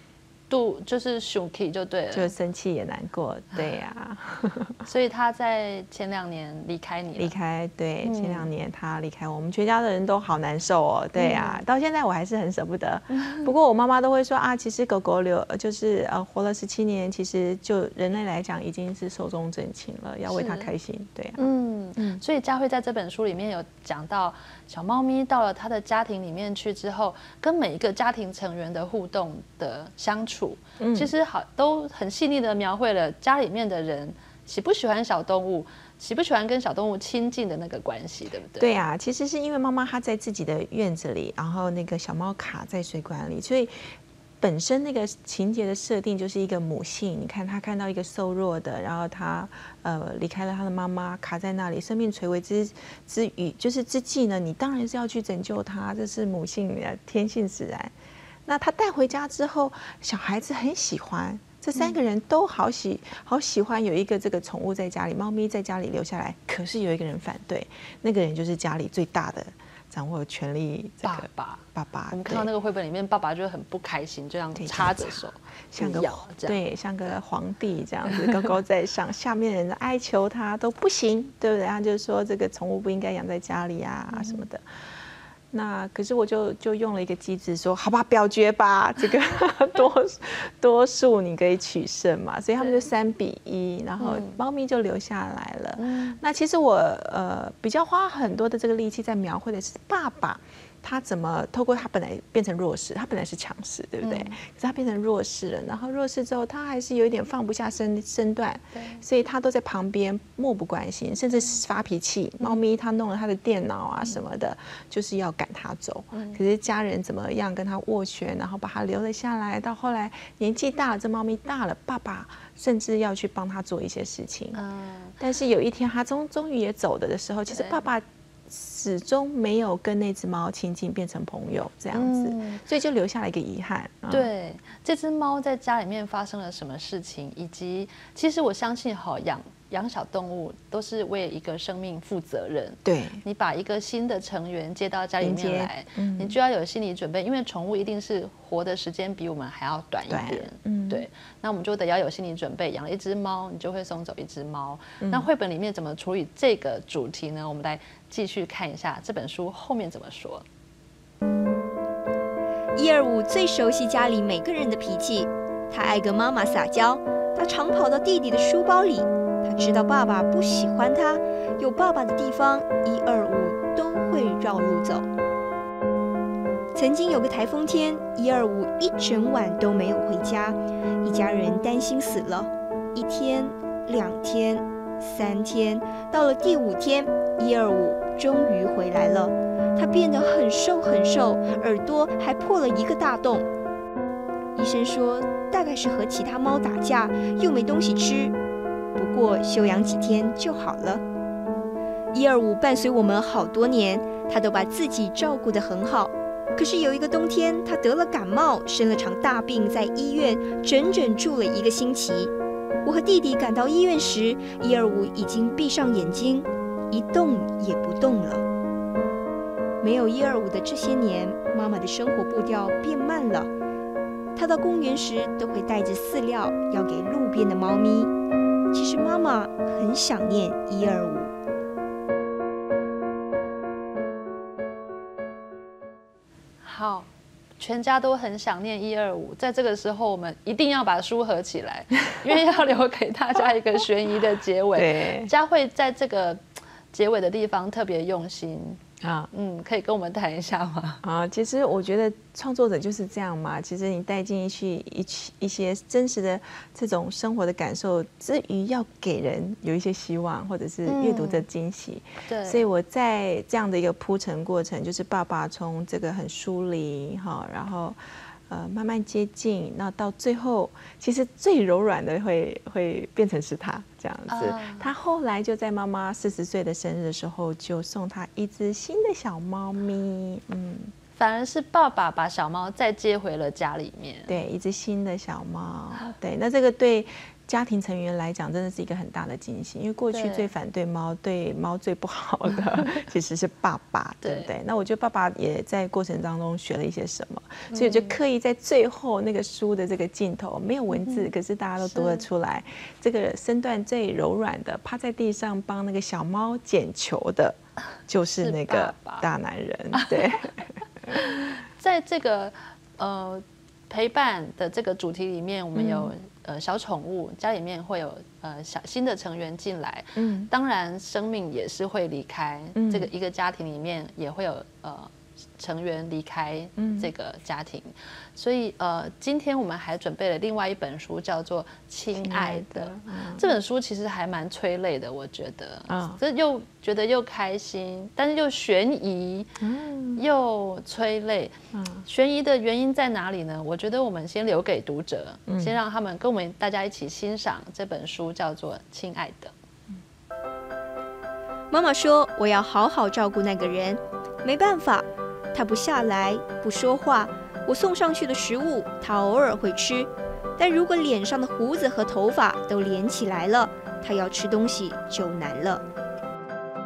度就是生气就对了，就生气也难过，对呀。所以他在前两年离开你，离开对，前两年他离开我们全家的人都好难受哦，对呀。到现在我还是很舍不得，不过我妈妈都会说啊，其实狗狗留就是呃活了十七年，其实就人类来讲已经是寿终正寝了，要为它开心，对呀。嗯嗯，所以佳慧在这本书里面有讲到。小猫咪到了它的家庭里面去之后，跟每一个家庭成员的互动的相处，其实好都很细腻的描绘了家里面的人喜不喜欢小动物，喜不喜欢跟小动物亲近的那个关系，对不对？对啊，其实是因为妈妈她在自己的院子里，然后那个小猫卡在水管里，所以。本身那个情节的设定就是一个母性，你看她看到一个瘦弱的，然后她呃离开了她的妈妈，卡在那里，生命垂危之之余，就是之际呢，你当然是要去拯救他，这是母性的天性使然。那他带回家之后，小孩子很喜欢，这三个人都好喜好喜欢有一个这个宠物在家里，猫咪在家里留下来。可是有一个人反对，那个人就是家里最大的。掌握权力，爸爸，爸爸，我们看到那个绘本里面，爸爸就很不开心，这样插着手，像个对，像个皇帝这样子高高在上，下面人哀求他都不行，对不对？他就说这个宠物不应该养在家里啊什么的。那可是我就就用了一个机制说，好吧，表决吧，这个 多多数你可以取胜嘛，所以他们就三比一，然后猫咪就留下来了。那其实我呃比较花很多的这个力气在描绘的是爸爸。他怎么透过他本来变成弱势，他本来是强势，对不对？可是他变成弱势了，然后弱势之后，他还是有一点放不下身身段，所以他都在旁边漠不关心，甚至发脾气。猫咪他弄了他的电脑啊什么的，就是要赶他走。可是家人怎么样跟他斡旋，然后把他留了下来。到后来年纪大了，这猫咪大了，爸爸甚至要去帮他做一些事情。嗯，但是有一天他终终于也走了的时候，其实爸爸。始终没有跟那只猫亲近，变成朋友这样子，所以就留下了一个遗憾。对，这只猫在家里面发生了什么事情，以及其实我相信，好养。养小动物都是为一个生命负责任。对，你把一个新的成员接到家里面来，你就要有心理准备，因为宠物一定是活的时间比我们还要短一点。嗯，对，那我们就得要有心理准备。养了一只猫，你就会送走一只猫。那绘本里面怎么处理这个主题呢？我们来继续看一下这本书后面怎么说。一二五最熟悉家里每个人的脾气，他爱跟妈妈撒娇，他常跑到弟弟的书包里。他知道爸爸不喜欢他，有爸爸的地方，一二五都会绕路走。曾经有个台风天，一二五一整晚都没有回家，一家人担心死了。一天、两天、三天，到了第五天，一二五终于回来了。他变得很瘦很瘦，耳朵还破了一个大洞。医生说，大概是和其他猫打架，又没东西吃。不过休养几天就好了。一二五伴随我们好多年，他都把自己照顾得很好。可是有一个冬天，他得了感冒，生了场大病，在医院整整住了一个星期。我和弟弟赶到医院时，一二五已经闭上眼睛，一动也不动了。没有一二五的这些年，妈妈的生活步调变慢了。她到公园时都会带着饲料要给路边的猫咪。妈妈很想念一二五。好，全家都很想念一二五。在这个时候，我们一定要把书合起来，因为要留给大家一个悬疑的结尾。佳慧在这个结尾的地方特别用心。啊，嗯，可以跟我们谈一下吗？啊，其实我觉得创作者就是这样嘛。其实你带进去一一些真实的这种生活的感受之余，要给人有一些希望，或者是阅读的惊喜。对，所以我在这样的一个铺陈过程，就是爸爸从这个很疏离哈，然后。呃，慢慢接近，那到最后，其实最柔软的会会变成是他这样子。他后来就在妈妈四十岁的生日的时候，就送他一只新的小猫咪。嗯，反而是爸爸把小猫再接回了家里面。对，一只新的小猫。对，那这个对。家庭成员来讲，真的是一个很大的惊喜，因为过去最反对猫、对猫最不好的 其实是爸爸，对不对？那我觉得爸爸也在过程当中学了一些什么，所以就刻意在最后那个书的这个镜头没有文字，可是大家都读得出来，这个身段最柔软的，趴在地上帮那个小猫捡球的，就是那个大男人。对，在这个呃陪伴的这个主题里面，我们有。呃，小宠物家里面会有呃小新的成员进来，嗯，当然生命也是会离开，这个一个家庭里面也会有呃。成员离开这个家庭，所以呃，今天我们还准备了另外一本书，叫做《亲爱的》。这本书其实还蛮催泪的，我觉得，啊，这又觉得又开心，但是又悬疑，嗯，又催泪。嗯，悬疑的原因在哪里呢？我觉得我们先留给读者，先让他们跟我们大家一起欣赏这本书，叫做《亲爱的》。妈妈说：“我要好好照顾那个人，没办法。”他不下来，不说话。我送上去的食物，他偶尔会吃。但如果脸上的胡子和头发都连起来了，他要吃东西就难了。